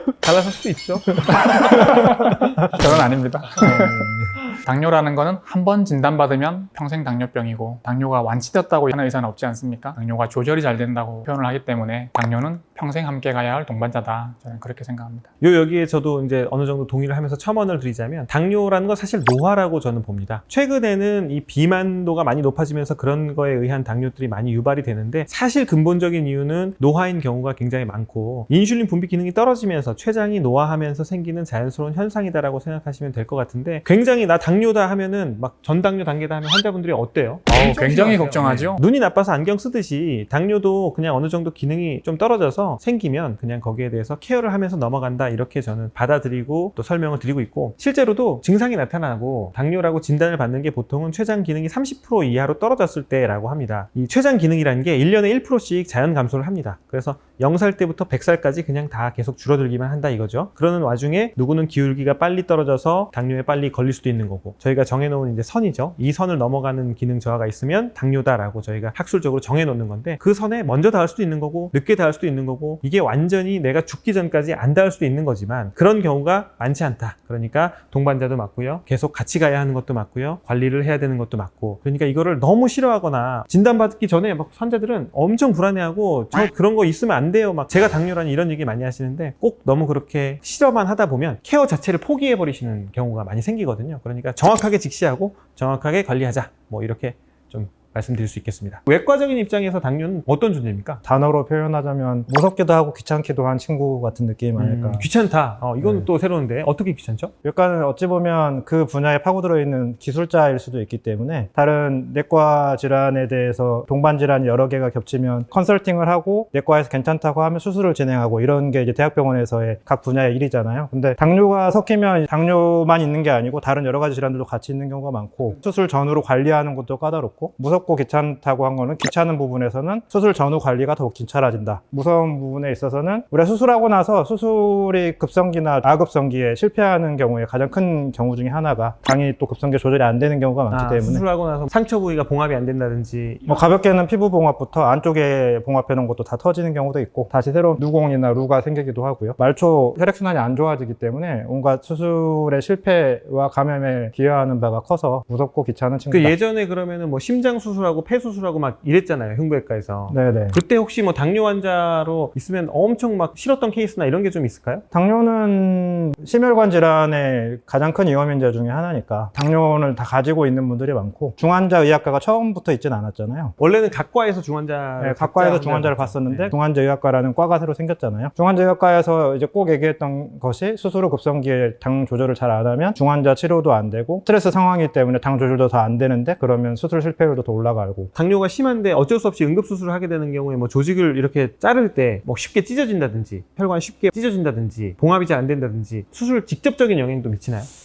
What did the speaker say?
갈라설 수도 있죠. 저는 아닙니다. 당뇨라는 거는 한 번 진단받으면 평생 당뇨병이고 당뇨가 완치됐다고 하는 의사는 없지 않습니까? 당뇨가 조절이 잘 된다고 표현을 하기 때문에 당뇨는 평생 함께 가야 할 동반자다. 저는 그렇게 생각합니다. 요 여기에 저도 이제 어느 정도 동의를 하면서 첨언을 드리자면 당뇨라는 건 사실 노화라고 저는 봅니다. 최근에는 이 비만도가 많이 높아지면서 그런 거에 의한 당뇨들이 많이 유발이 되는데 사실 근본적인 이유는 노화인 경우가 굉장히 많고 인슐린 분비 기능이 떨어지면서 췌장이 노화하면서 생기는 자연스러운 현상이다라고 생각하시면 될 것 같은데 굉장히 나 당뇨 다 하면은 막 전당뇨 단계다 하면 환자분들이 어때요? 어우, 엄청 굉장히. 걱정하죠. 네. 눈이 나빠서 안경 쓰듯이 당뇨도 그냥 어느 정도 기능이 좀 떨어져서 생기면 그냥 거기에 대해서 케어를 하면서 넘어간다 이렇게 저는 받아들이고 또 설명을 드리고 있고 실제로도 증상이 나타나고 당뇨라고 진단을 받는 게 보통은 췌장 기능이 30% 이하로 떨어졌을 때라고 합니다. 이 췌장 기능이라는 게 1년에 1%씩 자연 감소를 합니다. 그래서 0살 때부터 100살까지 그냥 다 계속 줄어들기만 한다 이거죠. 그러는 와중에 누구는 기울기가 빨리 떨어져서 당뇨에 빨리 걸릴 수도 있는 거고 저희가 정해놓은 이제 선이죠. 이 선을 넘어가는 기능 저하가 있으면 당뇨다라고 저희가 학술적으로 정해놓는 건데 그 선에 먼저 닿을 수도 있는 거고 늦게 닿을 수도 있는 거고 이게 완전히 내가 죽기 전까지 안 닿을 수도 있는 거지만 그런 경우가 많지 않다. 그러니까 동반자도 맞고요. 계속 같이 가야 하는 것도 맞고요. 관리를 해야 되는 것도 맞고 그러니까 이거를 너무 싫어하거나 진단받기 전에 막 환자들은 엄청 불안해하고 저 그런 거 있으면 안 돼요. 막 제가 당뇨라니 이런 얘기 많이 하시는데 꼭 너무 그렇게 싫어만 하다 보면 케어 자체를 포기해 버리시는 경우가 많이 생기거든요. 그러니까 정확하게 직시하고 정확하게 관리하자. 뭐 이렇게 좀 말씀드릴 수 있겠습니다. 외과적인 입장에서 당뇨는 어떤 존재입니까? 단어로 표현하자면 무섭기도 하고 귀찮기도 한 친구 같은 느낌 아닐까. 음, 귀찮다. 어, 이건 네. 또 새로운데 어떻게 귀찮죠? 외과는 어찌 보면 그 분야에 파고들어 있는 기술자일 수도 있기 때문에 다른 내과 질환에 대해서 동반 질환이 여러 개가 겹치면 컨설팅을 하고 내과에서 괜찮다고 하면 수술을 진행하고 이런 게 이제 대학병원에서의 각 분야의 일이잖아요. 근데 당뇨가 섞이면 당뇨만 있는 게 아니고 다른 여러 가지 질환들도 같이 있는 경우가 많고 수술 전후로 관리하는 것도 까다롭고 무섭 고 귀찮다고 한 거는 귀찮은 부분에서는 수술 전후 관리가 더욱 귀찮아진다. 무서운 부분에 있어서는 우리가 수술하고 나서 수술이 급성기나 아급성기에 실패하는 경우에 가장 큰 경우 중에 하나가 당이 또 급성기 조절이 안 되는 경우가 많기 아, 때문에 수술하고 나서 상처 부위가 봉합이 안 된다든지 뭐 가볍게는 피부 봉합부터 안쪽에 봉합해 놓은 것도 다 터지는 경우도 있고 다시 새로운 누공이나 루가 생기기도 하고요. 말초 혈액순환이 안 좋아지기 때문에 온갖 수술의 실패와 감염에 기여하는 바가 커서 무섭고 귀찮은 그 친구다. 예전에 그러면은 뭐 심장 수술 하고 폐 수술하고 막 이랬잖아요 흉부외과에서 네네. 그때 혹시 뭐 당뇨 환자로 있으면 엄청 막 싫었던 케이스나 이런 게 좀 있을까요? 당뇨는 심혈관 질환의 가장 큰 위험인자 중에 하나니까 당뇨를 다 가지고 있는 분들이 많고 중환자 의학과가 처음부터 있진 않았잖아요. 원래는 각과에서 중환자 네, 각과에서 중환자를 봤었는데 네. 중환자 의학과라는 과가 새로 생겼잖아요. 중환자 의학과에서 이제 꼭 얘기했던 것이 수술 후 급성기에 당 조절을 잘 안 하면 중환자 치료도 안 되고 스트레스 상황이기 때문에 당 조절도 더안 되는데 그러면 수술 실패율도 더 올라가고 당뇨가 심한데 어쩔 수 없이 응급수술을 하게 되는 경우에 뭐 조직을 이렇게 자를 때 뭐 쉽게 찢어진다든지 혈관 쉽게 찢어진다든지 봉합이 잘 안 된다든지 수술 직접적인 영향도 미치나요?